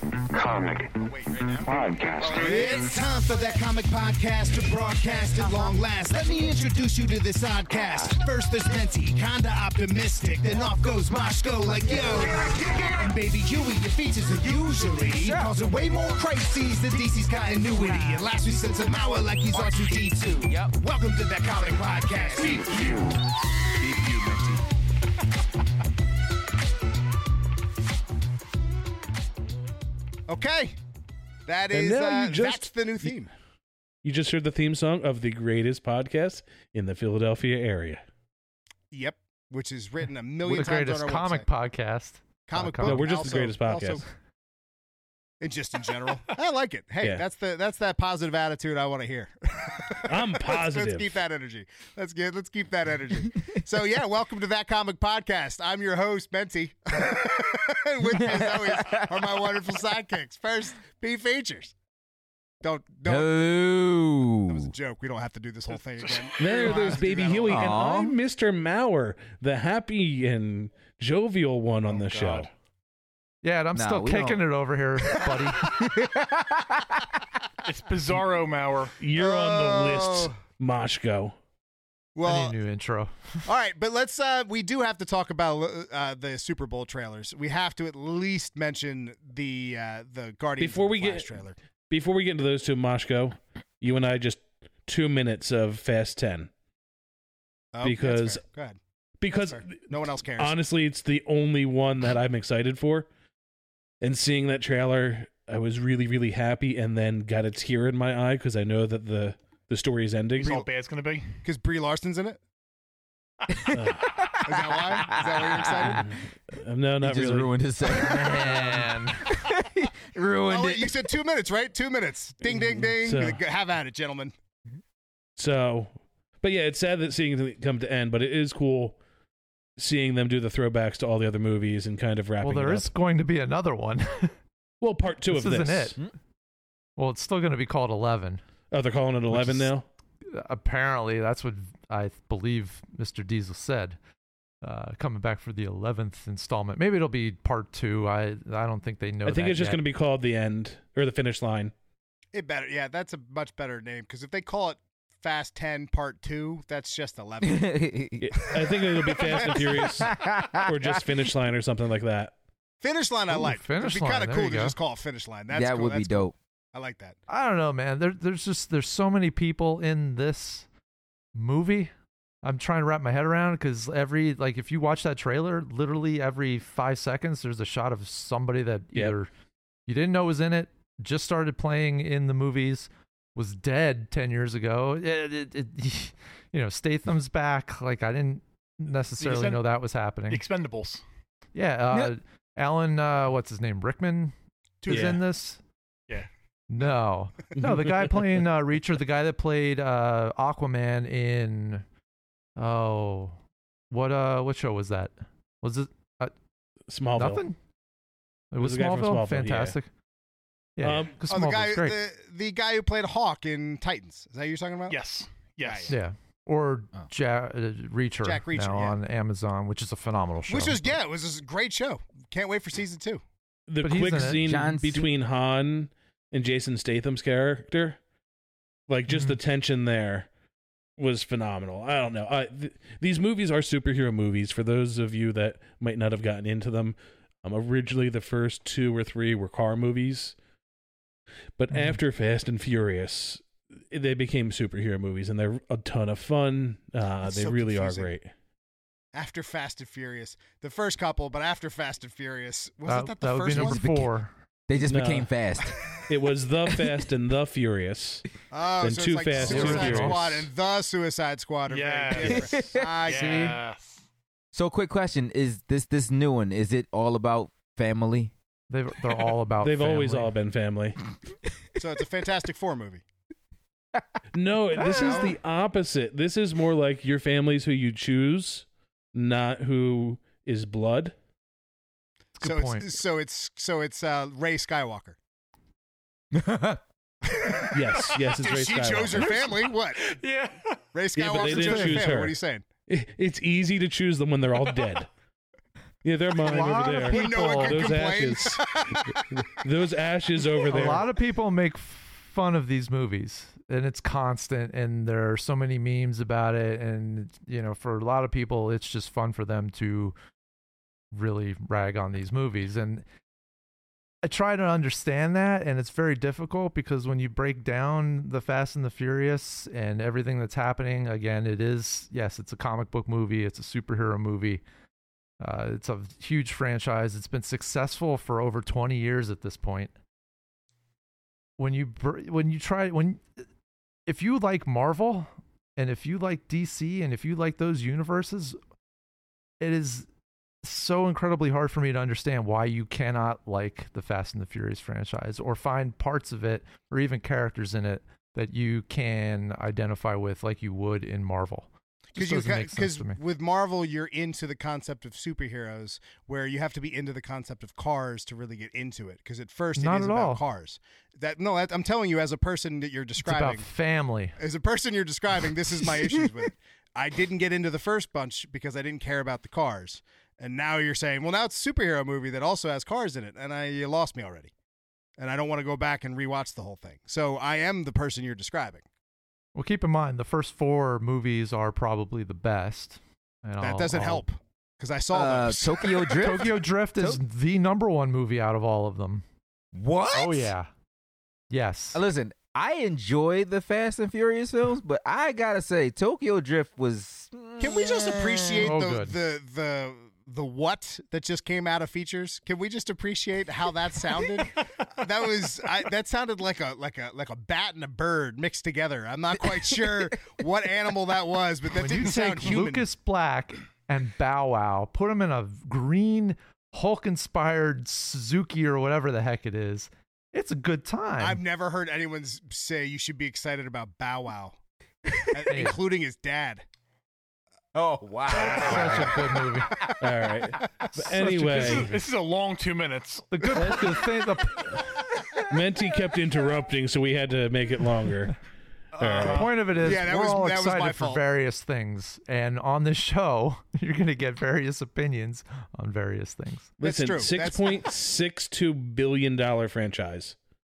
Comic podcast. It's time for that comic podcast to broadcast at long last. Let me introduce you to this oddcast. First there's Menti, kinda optimistic. Then off goes Moshko like yo. And baby Huey, your features are usually causing way more crises than DC's continuity. And last we sent some hour like he's R2D2. Welcome to that comic podcast. Okay. That And is, now you uh, just- that's the new theme. You just heard the theme song of the greatest podcast in the Philadelphia area. Yep, which is written a We're million the times greatest on our comic website. podcast. comic com. book. No, we're just the also- greatest podcast. also- and just in general, I like it. Hey, Yeah. that's the that's that positive attitude I want to hear. I'm Let's- positive. Let's keep that energy. Let's get let's keep that energy. so yeah, welcome to that comic podcast. I'm your host Menti. And With me, as always, are my wonderful sidekicks. First, P features. Don't don't. no. That was a joke. We don't have to do this whole thing again. We There, don't there's have to do Baby that Huey, all- and Aw. I'm Mr. Mauer, the happy and jovial one Oh, on the show. God. Yeah, and I'm Nah, still we kicking don't- it over here, buddy. It's Bizarro Mauer. You're on the list, Oh. Moshko. I Well, need a new intro. All right, but let's. Uh, we do have to talk about uh, the Super Bowl trailers. We have to at least mention the uh, the Guardians Before of the we Flash get- trailer. Before we get into those two, Moshko, you and I just two minutes of Fast Oh, 10. that's because- fair. go ahead. Because Sorry. No one else cares. honestly, it's the only one that I'm excited for. And seeing that trailer, I was really, really happy, and then got a tear in my eye because I know that the the story is ending. He's how bad it's going to be. Because Brie Larson's in it. Uh, Is that why? Is that why you're excited? no, He not just really. ruined his segment. Man. ruined Oh, wait, it. you said two minutes, right? Two minutes. Ding, ding, ding. Mm, So- Have at it, gentlemen. So, but yeah, it's sad that seeing it come to end, but it is cool seeing them do the throwbacks to all the other movies and kind of wrapping well, there it is up. going to be another one. Well, part 2 this of this. isn't it. Well, it's still going to be called 11. Oh, they're calling it 11 is- now? Apparently, that's what I believe Mr. Diesel said. Uh, coming back for the 11th installment. Maybe it'll be part two. I I don't think they know I think that it's just yet. going to be called The End or The Finish Line. It better. Yeah, that's a much better name. Because if they call it Fast Ten Part Two, that's just eleven. It- I think it'll be Fast and Furious or just Finish Line or something like that. finish line, I Ooh, like. Finish It'd be Line, kind of there cool you to go. just call it Finish Line. That's that cool. would be that's cool. dope. I like that. I don't know, man. There, there's just there's so many people in this movie. I'm trying to wrap my head around because every like if you watch that trailer, literally every five seconds there's a shot of somebody that Yep. either you didn't know was in it, just started playing in the movies, was dead ten years ago. It- it- it- you know, Statham's back. Like I didn't necessarily said- know that was happening. Expendables. Yeah, uh, Alan, uh, what's his name? Rickman is Yeah. in this. Yeah. No, no, the guy playing uh, Reacher, the guy that played uh, Aquaman in oh, what uh, what show was that? Was it Smallville. nothing? It was was the guy from Smallville. Smallville, yeah. Fantastic. Yeah, Um, because Oh, the guy, Smallville's great. the, the guy who played Hawk in Titans. Is that who you're talking about? Yes. Yes. yeah, or Oh. Ja- uh, Reacher, Jack Reacher, now yeah. on Amazon, which is a phenomenal show. Which was yeah, it was a great show. Can't wait for season two. The But he's quick in it. scene John C- between Han and Jason Statham's character, like just Mm-hmm. the tension there, was phenomenal. I don't know. I, th- these movies are superhero movies. For those of you that might not have gotten into them, um, originally the first two or three were car movies, but Mhm. after Fast and Furious, they became superhero movies, and they're a ton of fun. Uh, It's they so really confusing. are great. After Fast and Furious, the first couple, but after Fast and Furious, that, wasn't that, that the would first be number one? It's beca- four. They just No. became fast. It was the Fast and the Furious. Oh, Then so Too it's like Fast and Too Suicide Furious. Squad and the Suicide Squad are very Yes. different. I see. Yes. so, quick question: Is this this new one? Is it all about family? They've, they're all about. They've always family. all been family. So it's a Fantastic Four movie. No, this is the opposite. This is more like your family's who you choose, not who is blood. Good so point. it's so it's so it's uh, Ray Skywalker. Yes, yes, it's Dude, Ray she chose her Skywalker. family. What? Yeah. Ray Yeah, but Skywalker they chose didn't her choose family. her. What are you saying? It- It's easy to choose them when they're all dead. Yeah, they're mine lot over of there. people- No one can those complain. ashes, those ashes over there. A lot of people make fun of these movies, and it's constant. And there are so many memes about it. And you know, for a lot of people, it's just fun for them to really rag on these movies. And I try to understand that, and it's very difficult because when you break down the Fast and the Furious and everything that's happening, again, it is yes, it's a comic book movie, it's a superhero movie. Uh, it's a huge franchise. It's been successful for over 20 years at this point when you br- when you try when if you like Marvel and if you like DC and if you like those universes, it is so incredibly hard for me to understand why you cannot like the Fast and the Furious franchise or find parts of it or even characters in it that you can identify with like you would in Marvel. Because Just you doesn't make sense because to me. with Marvel, you're into the concept of superheroes, where you have to be into the concept of cars to really get into it. Because at first, it Not is at about all. cars. That no, that, I'm telling you, as a person that you're It's about describing, family. as a person you're describing, this is my issues with. it. I didn't get into the first bunch because I didn't care about the cars, and now you're saying, well, now it's a superhero movie that also has cars in it, and I you lost me already, and I don't want to go back and rewatch the whole thing. So I am the person you're describing. Well, keep in mind the first four movies are probably the best. And that I'll- doesn't I'll- help because I saw uh, those. Tokyo Drift. Tokyo Drift is the number one movie out of all of them. What? Oh yeah. Yes. Uh, Listen, I enjoy the Fast and Furious films, but I gotta say, Tokyo Drift was. Can we just appreciate Oh, the, good. the the the what that just came out of features? Can we just appreciate how that sounded? that was I, that sounded like a like a like a bat and a bird mixed together. I'm not quite sure what animal that was, but that when didn't you sound take human. Lucas Black and Bow Wow, put them in a green Hulk-inspired Suzuki or whatever the heck it is, it's a good time. I've never heard anyone s- say you should be excited about Bow Wow, uh, including his dad. Oh wow! Such a good movie. All right. But a This anyway, is, this is a long two minutes. The good the thing, the Menti kept interrupting, so we had to make it longer. All right. point of it is Yeah, that we're was- all that was my excited for fault. various things, and on this show, you're gonna get various opinions on various things. That's Listen, true. six That's- point six two billion dollar franchise.